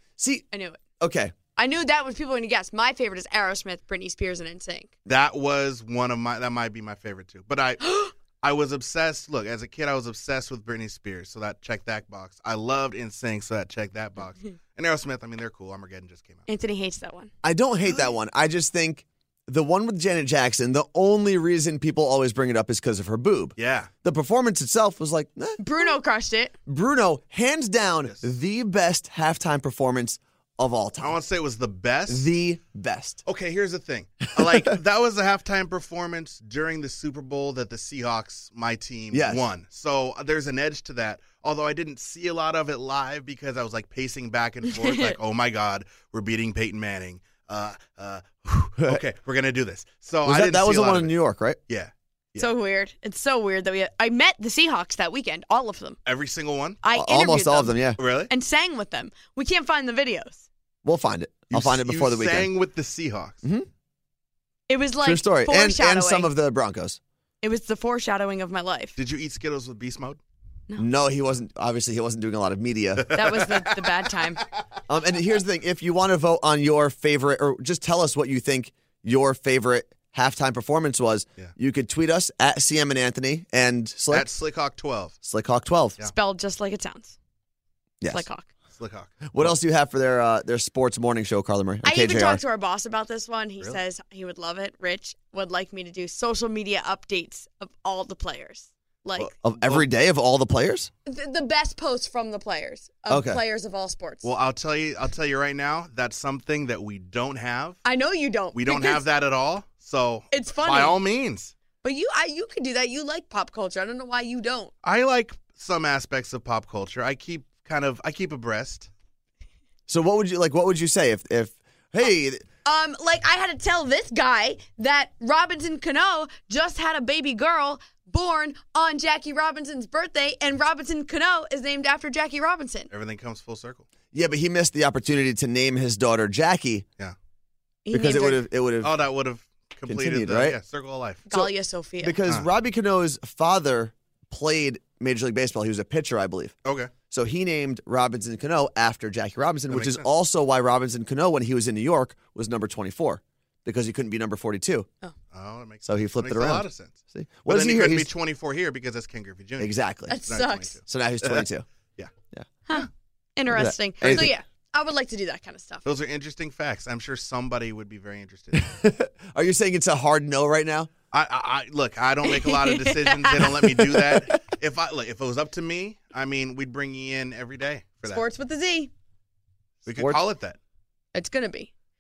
see, I knew it. okay, I knew that was people were going to guess. My favorite is Aerosmith, Britney Spears, and NSYNC. That was one of my. That might be my favorite too. But I. I was obsessed. Look, as a kid, I was obsessed with Britney Spears, so that checked that box. I loved NSYNC, so that checked that box. And Aerosmith, I mean, they're cool. Armageddon just came out. Anthony hates that one. I don't hate that one. I just think the one with Janet Jackson. The only reason people always bring it up is because of her boob. Yeah, The performance itself was like, eh. Bruno crushed it. Bruno, hands down, Yes. the best halftime performance of all I time. want to say it was the best. The best. Okay, here's the thing. Like that was a halftime performance during the Super Bowl that the Seahawks, my team, Yes. won. So uh, there's an edge to that. Although I didn't see a lot of it live because I was like pacing back and forth, like, "Oh my God, we're beating Peyton Manning." Uh, uh, whew, okay, we're gonna do this. So Was Oh, I that, didn't that see was the a lot one of in it. New York, right? Yeah, Yeah. So weird. It's so weird that we. I met the Seahawks that weekend. All of them. every single one. I Al- interviewed Almost all of them. Yeah, Really? and sang with them. We can't find the videos. we'll find it. You I'll find s- it before you the weekend. Mm-hmm. Sang with the Seahawks. It was like True story. And foreshadowing. and some of the Broncos. it was the foreshadowing of my life. Did you eat Skittles with Beast Mode? No, he wasn't. Obviously, he wasn't doing a lot of media. That was the, the bad time. Um, and here's the thing: if you want to vote on your favorite, or just tell us what you think your favorite halftime performance was, Yeah. you could tweet us at CM and Anthony and Slick At Slickhawk twelve. Slickhawk twelve. Yeah. Spelled just like it sounds. Yes. Like hawk. Slickhawk. What else do you have for their uh, their sports morning show, Carla Marie? I even KJR? talked to our boss about this one. He Really? says he would love it. Rich would like me to do social media updates of all the players. Like Well, uh, of every day of all the players. th- the best posts from the players of Okay. players of all sports. Well, I'll tell you. I'll tell you right now. That's something that we don't have. I know you don't. We don't because- have that at all. So It's funny. By all means, But you I you can do that. You like pop culture. I don't know why you don't. I like some aspects of pop culture. I keep kind of I keep abreast. So what would you like? What would you say if if hey th- Um, like I had to tell this guy that Robinson Cano just had a baby girl born on Jackie Robinson's birthday, and Robinson Cano is named after Jackie Robinson. Everything comes full circle. yeah, but he missed the opportunity to name his daughter Jackie Yeah. He because named it her would have it would have Oh, that would have completed Continued, the right? yeah, circle of life. Galia Sophia. because Ah. Robbie Cano's father played Major League Baseball. He was a pitcher, I believe. Okay. So he named Robinson Cano after Jackie Robinson, That which makes is sense. also why Robinson Cano, when he was in New York, was number 24 because he couldn't be number 42. Oh, that makes So he sense. That flipped it makes a around. lot of sense. See? But What does then he he hear? couldn't be He's, 24 here because that's Ken Griffey Jr. exactly. That not sucks. 22. So now he's 22. Interesting. So Anything- yeah, I would like to do that kind of stuff. Those are interesting facts. I'm sure somebody would be very interested. Are you saying it's a hard no right now? I, I, I look. I don't make a lot of decisions. they don't let me do that. If I look, if it was up to me, I mean, we'd bring you in every day for that. Sports with the Z. We could Sports. call it that. It's gonna be